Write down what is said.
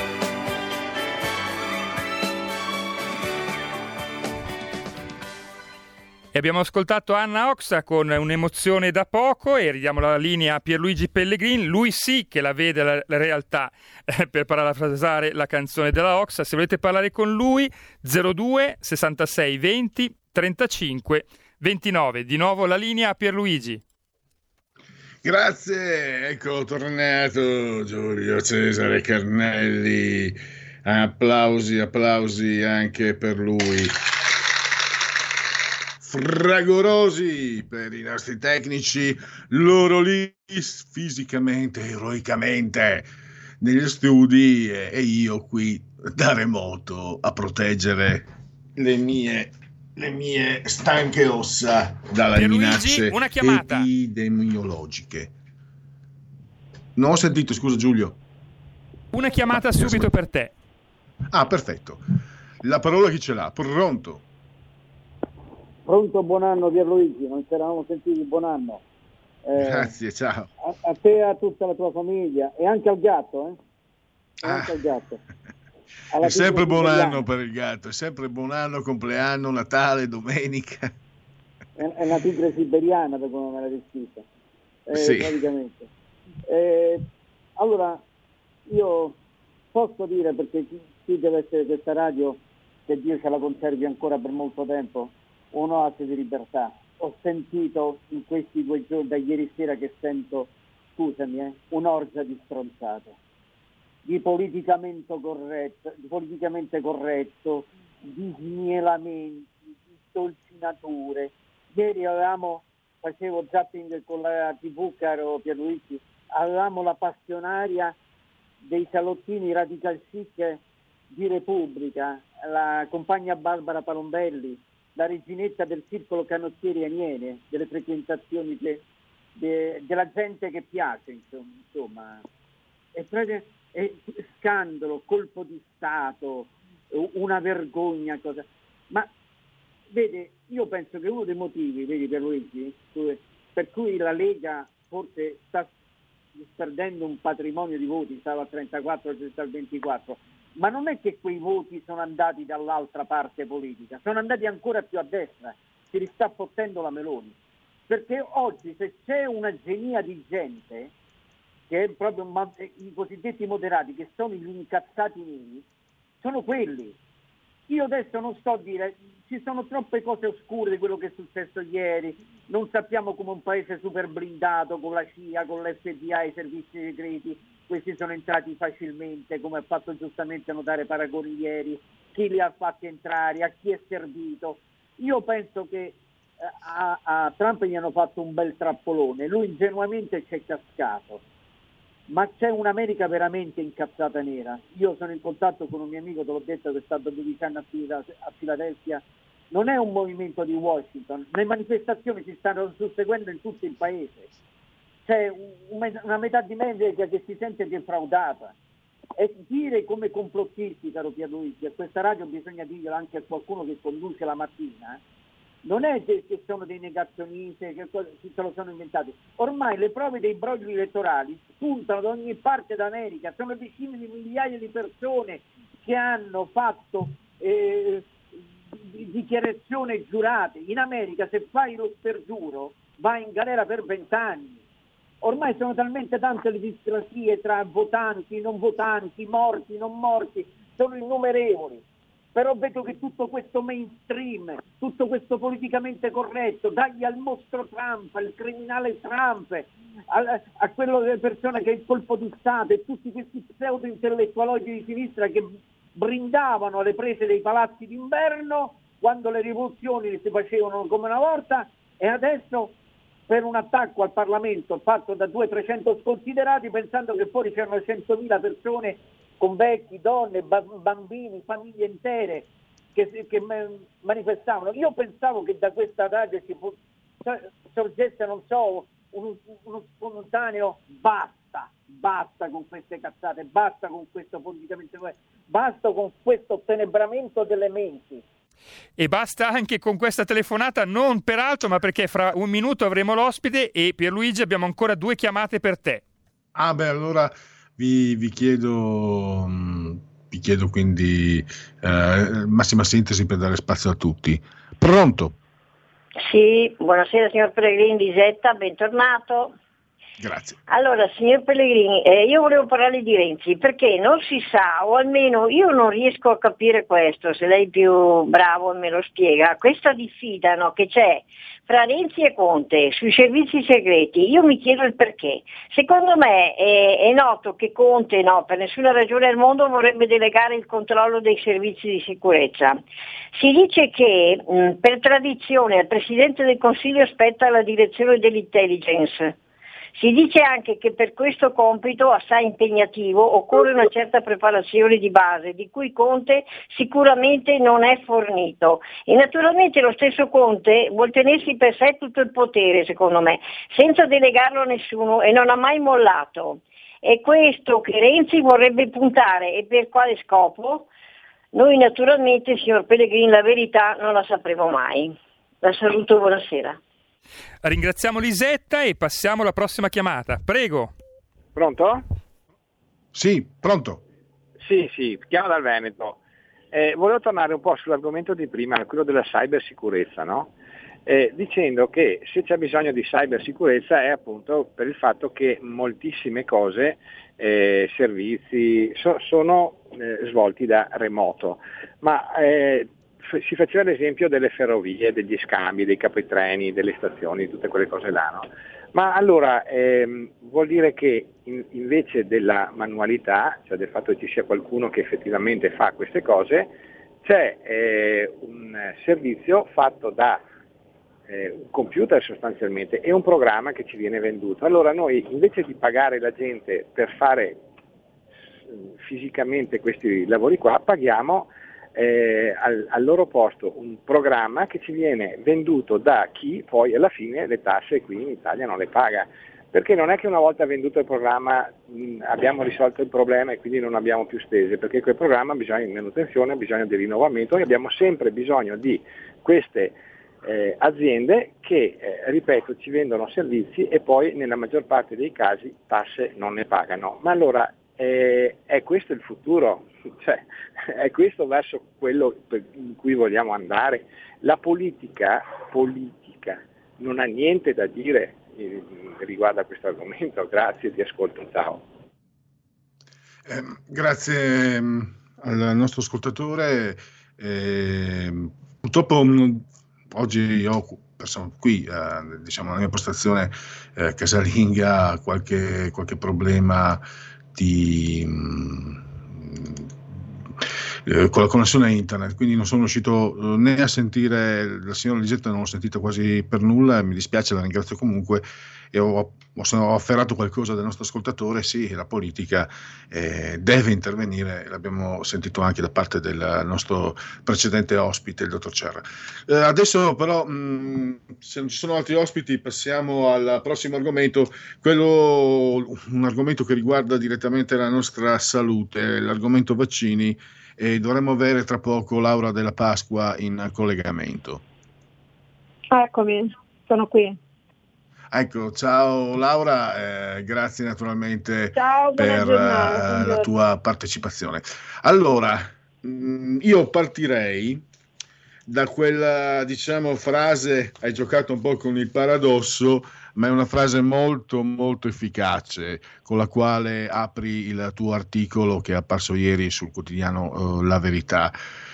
Abbiamo ascoltato Anna Oxa con un'emozione da poco e ridiamo la linea a Pierluigi Pellegrin. Lui sì che la vede la, la realtà, eh, per parafrasare la canzone della Oxa. Se volete parlare con lui, 02 66 20 35 29. Di nuovo la linea a Pierluigi. Grazie, ecco tornato Giulio Cesare Carnelli. Applausi, applausi anche per lui fragorosi per i nostri tecnici, loro lì fisicamente, eroicamente negli studi e io qui da remoto a proteggere le mie, le mie stanche ossa dalle Pierluigi, minacce una chiamata. epidemiologiche. Non ho sentito, scusa Giulio. Una chiamata subito per te. Ah, perfetto. La parola chi ce l'ha? Pronto? Pronto, buon anno Pierluigi, non ci eravamo sentiti, buon anno. Eh, Grazie, ciao. a, a te e a tutta la tua famiglia e anche al gatto, eh? E anche al gatto. Alla È sempre buon anno per il gatto, è sempre buon anno, compleanno, Natale, domenica. È, è una tigre siberiana per come me l'ha descritta, eh, Sì. praticamente. Eh, allora, io posso dire, perché qui deve essere questa radio, che Dio ce la conservi ancora per molto tempo, un'oasi di libertà. Ho sentito in questi due giorni, da ieri sera che sento, scusami, eh, un'orgia di stronzate, di politicamente corretto, di politicamente corretto, di snielamenti, di dolcinature. Ieri avevamo, facevo zapping con la tv, caro Pierluigi, avevamo la passionaria dei salottini radical chic di Repubblica, la compagna Barbara Palombelli, la reginetta del circolo canottieri Aniene, delle frequentazioni de- de- della gente che piace, insomma. insomma. Proprio- è scandalo, colpo di Stato, una vergogna, cosa. Ma vede, io penso che uno dei motivi, vedi per Luigi, per cui la Lega forse sta perdendo un patrimonio di voti, stava al 34, oggi sta al 24, ma non è che quei voti sono andati dall'altra parte politica, sono andati ancora più a destra, si sta fottendo la Meloni. Perché oggi se c'è una genia di gente, che è proprio i cosiddetti moderati, che sono gli incazzati neri, sono quelli. Io adesso non sto a dire, ci sono troppe cose oscure di quello che è successo ieri, non sappiamo come un paese super blindato con la CIA, con l'FBI, i servizi segreti, questi sono entrati facilmente, come ha fatto giustamente notare Paragoni ieri, chi li ha fatti entrare, a chi è servito. Io penso che eh, a, a Trump gli hanno fatto un bel trappolone, lui ingenuamente ci è cascato ma c'è un'America veramente incazzata nera. Io sono in contatto con un mio amico, te l'ho detto, che è stato 12 anni a Filadelfia. Non è un movimento di Washington, le manifestazioni si stanno susseguendo in tutto il paese. C'è un- una metà di media che si sente defraudata. E dire come complottisti, caro Pierluigi, a questa radio bisogna dirlo anche a qualcuno che conduce la mattina, non è che, sono dei negazionisti, che se lo sono inventati. Ormai le prove dei brogli elettorali spuntano da ogni parte d'America, sono decine di migliaia di persone che hanno fatto eh, di- dichiarazioni giurate. In America se fai lo spergiuro vai in galera per vent'anni. Ormai sono talmente tante le discrasie tra votanti, non votanti, morti, non morti, sono innumerevoli. Però vedo che tutto questo mainstream, tutto questo politicamente corretto, dagli al mostro Trump, al criminale Trump, a, a quello delle persone che è il colpo di Stato e tutti questi pseudo intellettualogi di sinistra che brindavano alle prese dei palazzi d'inverno quando le rivoluzioni si facevano come una volta e adesso per un attacco al Parlamento fatto da 200-300 sconsiderati pensando che fuori c'erano 100.000 persone con vecchi, donne, ba- bambini, famiglie intere che, che ma- manifestavano. Io pensavo che da questa radio si so- sorgesse, non so, un- uno spontaneo basta, basta con queste cazzate, basta con questo politicamente basta con questo tenebramento delle menti. E basta anche con questa telefonata, non peraltro, ma perché fra un minuto avremo l'ospite e Pierluigi abbiamo ancora due chiamate per te. Ah beh, allora vi, vi chiedo, mh, vi chiedo quindi eh, massima sintesi per dare spazio a tutti. Pronto? Sì, buonasera signor Pellegrini Lisetta, bentornato. Grazie. Allora, signor Pellegrini, eh, io volevo parlare di Renzi perché non si sa, o almeno io non riesco a capire questo, se lei è più bravo me lo spiega, questa diffida no, che c'è fra Renzi e Conte sui servizi segreti, io mi chiedo il perché. Secondo me è, è noto che Conte no, per nessuna ragione al mondo vorrebbe delegare il controllo dei servizi di sicurezza. Si dice che mh, per tradizione al Presidente del Consiglio spetta la direzione dell'intelligence. Si dice anche che per questo compito assai impegnativo occorre una certa preparazione di base, di cui Conte sicuramente non è fornito. E naturalmente lo stesso Conte vuol tenersi per sé tutto il potere, secondo me, senza delegarlo a nessuno e non ha mai mollato. È questo che Renzi vorrebbe puntare e per quale scopo? Noi naturalmente, signor Pellegrini, la verità non la sapremo mai. La saluto, buonasera. Ringraziamo Lisetta e passiamo alla prossima chiamata. Prego. Pronto? Sì, pronto. Sì, sì, chiamo dal Veneto. Eh, volevo tornare un po' sull'argomento di prima, quello della cybersicurezza, no? Eh, dicendo che se c'è bisogno di cybersicurezza è appunto per il fatto che moltissime cose, eh, servizi, so, sono eh, svolti da remoto, ma eh, si faceva l'esempio delle ferrovie, degli scambi, dei capitreni, delle stazioni, tutte quelle cose là. No? Ma allora ehm, vuol dire che in, invece della manualità, cioè del fatto che ci sia qualcuno che effettivamente fa queste cose, c'è eh, un servizio fatto da eh, un computer sostanzialmente e un programma che ci viene venduto. Allora noi invece di pagare la gente per fare fisicamente questi lavori qua, paghiamo eh, al, al, loro posto un programma che ci viene venduto da chi poi alla fine le tasse qui in Italia non le paga. Perché non è che una volta venduto il programma mh, abbiamo risolto il problema e quindi non abbiamo più spese, perché quel programma ha bisogno di manutenzione, ha bisogno di rinnovamento e abbiamo sempre bisogno di queste eh, aziende che, eh, ripeto, ci vendono servizi e poi nella maggior parte dei casi tasse non ne pagano. Ma allora eh, è questo il futuro? Cioè, è questo verso quello in cui vogliamo andare? La politica, politica non ha niente da dire eh, riguardo a questo argomento. Grazie, ti ascolto, ciao. Eh, grazie mm, al nostro ascoltatore. Eh, purtroppo mm, oggi ho qui, eh, diciamo, la mia postazione eh, casalinga qualche, qualche problema di, mm, eh, con la connessione internet, quindi non sono riuscito eh, né a sentire la signora Lisetta, non l'ho sentita quasi per nulla, mi dispiace, la ringrazio comunque e ho, ho, afferrato qualcosa del nostro ascoltatore, sì, la politica eh, deve intervenire, l'abbiamo sentito anche da parte del nostro precedente ospite, il dottor Cerra. Eh, adesso però, mh, se non ci sono altri ospiti, passiamo al prossimo argomento, quello, un argomento che riguarda direttamente la nostra salute, l'argomento vaccini e dovremmo avere tra poco Laura della Pasqua in collegamento. Eccomi, sono qui. Ecco, ciao Laura, eh, grazie naturalmente ciao, per giornata, uh, la tua partecipazione. Allora, mh, mm, io partirei da quella, diciamo, frase, hai giocato un po' con il paradosso, ma è una frase molto molto efficace con la quale apri il tuo articolo che è apparso ieri sul quotidiano uh, La Verità